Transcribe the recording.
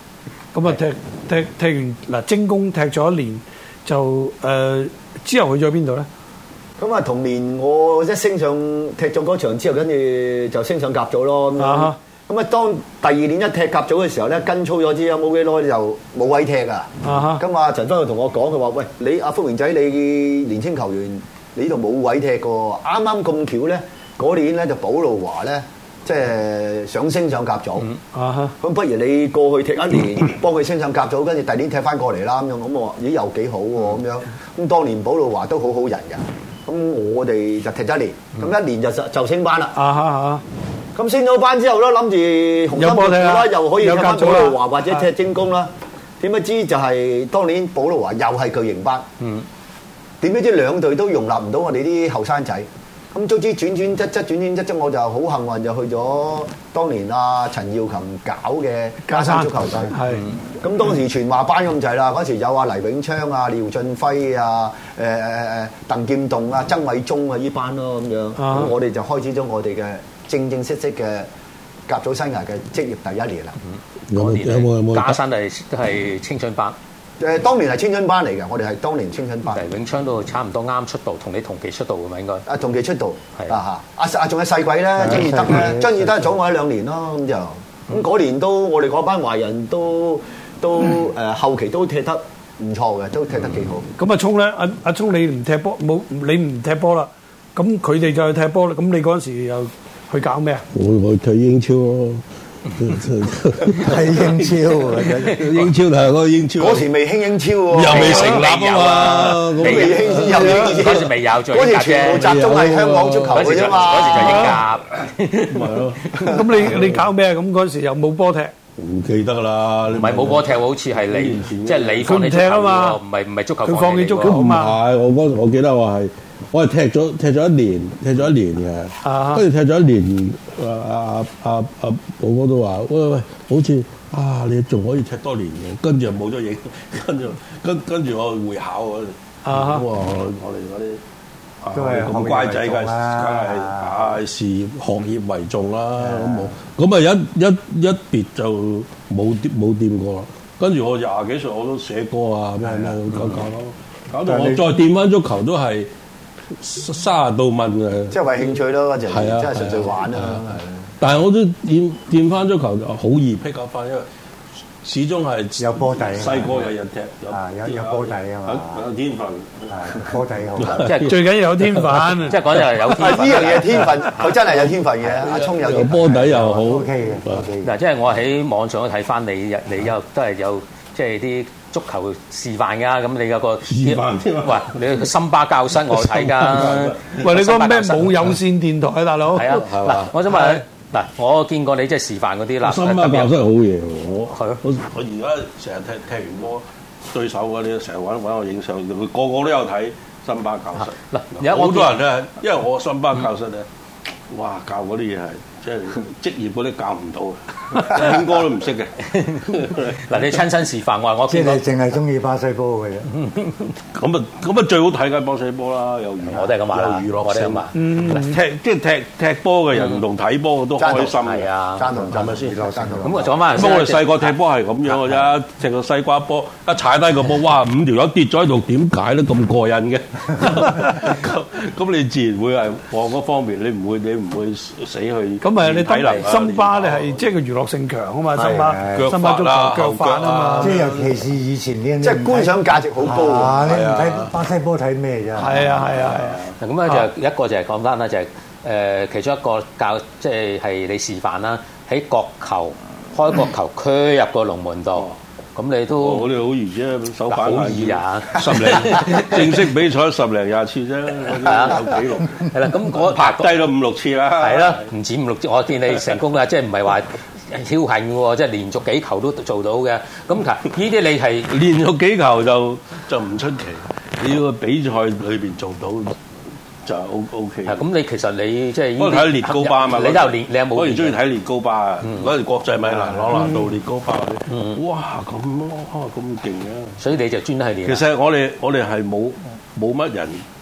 咁啊踢踢踢完嗱精工踢咗一年就誒之後去咗邊度咧？咁啊，同年我一升上踢咗嗰場之後，跟住就升上甲組咯。咁樣啊哈咁啊，當第二年一踢甲組嘅時候咧，跟操咗之後冇幾耐就冇位踢啊。啊哈咁啊，陳輝又同我講，佢話：喂，你阿福榮仔，你年青球員，你呢度冇位踢嘅喎。啱啱咁巧咧，嗰年咧就保路華咧，即係想升上甲組。啊哈！咁不如你過去踢一年， 幫佢升上甲組，跟住第二年踢翻過嚟啦咁樣。咁我話咦又幾好嗯喎咁樣。咁當年保路華都好好人嘅。咁我哋就踢咗一年，嗯咁一年就就升班啦。啊哈啊！ 咁升咗班之後咧，諗住紅有心波踢啦啦，又可以踢有甲翻組保啦路華或者踢精工啦。點不知就係當年保路華又係巨型班。嗯，點不知兩隊都容納唔到我哋啲後生仔。咁早知轉轉側側轉轉側側，我就好幸運就去咗當年阿陳耀琴搞嘅加山足球隊。係咁當時全華班咁滯啦，嗰時有阿黎永昌啊、廖俊輝啊、誒誒誒鄧劍棟啊、曾偉忠啊呢班咯咁樣，咁、啊我哋就開始咗我哋嘅正正式式嘅甲組生涯嘅職業第一年啦。有嗰冇有年冇有冇加山係都係青春班，誒、當年係青春班嚟嘅，我哋係當年青春班，黎永昌都差唔多啱出道，同你同期出道嘅嘛應該。啊同期出道係啊嚇，啊啊仲有細鬼啦，張義德細啦，鬼張義德早我一兩年咯咁就，咁嗰年都我哋嗰班華人都都誒、後期都踢得唔錯嘅，都踢得幾好。咁啊，聰咧，阿阿聰你唔踢波冇，你唔踢波啦，咁佢哋就去踢波啦。咁你嗰陣時又去搞咩啊？我我睇英超咯。係英超 嘅啫。英超係嗰個英超，嗰時未興英超喎，又未成立啊嘛咁未未有興啊又未興嗰時未有最嗰時夾全部啫，集中係香港足球嗰嘅時就啫嘛。嗰時就英甲，咪咯，咁你你搞咩啊？咁嗰陣時又冇波踢，唔記得啦。唔係冇波踢喎，好似係你年前即係你放棄佢唔踢啊嘛足球喎唔係唔係足球佢放放棄棄你足喎球唔啊嘛。係，我嗰我記得我係我係踢咗踢咗一年，踢咗一年啊嘅，跟住踢咗一年，啊啊啊啊！寶哥都話：喂喂，好似啊，你仲可以踢多年嘅，跟住就冇咗影，跟住跟跟住我會考嗰陣，啊哈咁我我哋嗰啲。啊都係咁乖仔，學業為梗係重梗啦係啊事業學業為重啦，咁冇咁啊一一一別就冇掂冇掂過啦。跟住我廿幾啊嗯歲我都寫歌啊咩咩咁搞搞咯，搞到我再掂翻足球都係卅度問嘅。即係為興趣咯，嗰陣係啊真係純粹玩係啊啦。但係我都掂掂翻足球就好易 pick up 翻，因為始終係有波底細個日日踢，啊有有波底啊嘛有有天分。啊係波底好。即係最緊要有天分。 即係講就係有天係 呢分。樣嘢天分，佢真係有天分嘅。阿聰有有天分波底又好 O K 嘅，O K 嘅。嗱，即係我喺網上睇翻你，你又都係有即係啲足球示範㗎，咁你有個示範添啊喂，你去森巴教室我睇森巴教㗎室。喂，你嗰個咩森巴教室冇有線電台啊，大佬？係啊，係嘛嗱，我想問，嗱，我見過你即係示範嗰啲啦，心特啊別教真係好嘢喎！我係咯我我而家成日踢踢完波對手嗰啲，成日揾揾我影相，佢個個都有睇森巴教室。啊嗱而家我好多人咧，因為我森巴教室咧，哇教嗰啲嘢係即係職業嗰啲教唔到 嘅，英歌都唔識嘅。嗱，你親身示範，我話我即見係過你，淨係中意巴西波嘅啫。嗯咁啊咁啊最好睇嘅波西波啦，有娛樂我都係咁話啦有娛樂我都係咁性話。踢即係踢踢波嘅人同睇波都開心嘅係。啊，爭同爭咪先？咁我講翻咁啊我哋細個個踢波係咁樣嘅啫，踢個西瓜波，一踩低個波，哇！五條友跌咗喺度，點解咧咁過 癮嘅？咁咁你自然會係往嗰方面，你唔會你唔會死去。咁啊，你得嚟嚟森巴你係即係個娛樂性強啊嘛，森巴腳森巴足法啊球腳法啊即嘛係，尤其是以前呢，即係觀賞價值好高啊！喎。你唔睇巴西波睇咩啫？係啊係啊係啊。 咁咧就一個就係講翻啦，就係誒其中一個教即係係你示範啦，喺角球開角球區入個龍門度，咁你我都哋哦好易啫，手板好易啊 十零正式比賽十零廿次啫，嗰啲有紀錄，係啦，咁嗰拍低咗五六次啦。係啦，唔止五六支，我見你成功啦，即係唔係話僥倖喎，即係連續幾球都做到嘅。咁嗱，呢啲你係練咗幾球就就唔出奇，你要個比賽裏邊做到就 O O K。係咁，你其實你即係呢啲我睇列高巴啊嘛，你都有練，你有冇練？嗰時中意睇列高巴啊，嗰時國際米蘭、朗拿度、列高巴嗰啲，哇咁咯，咁勁啊！所以你就專登去練其啦。實我哋我哋係冇冇乜人，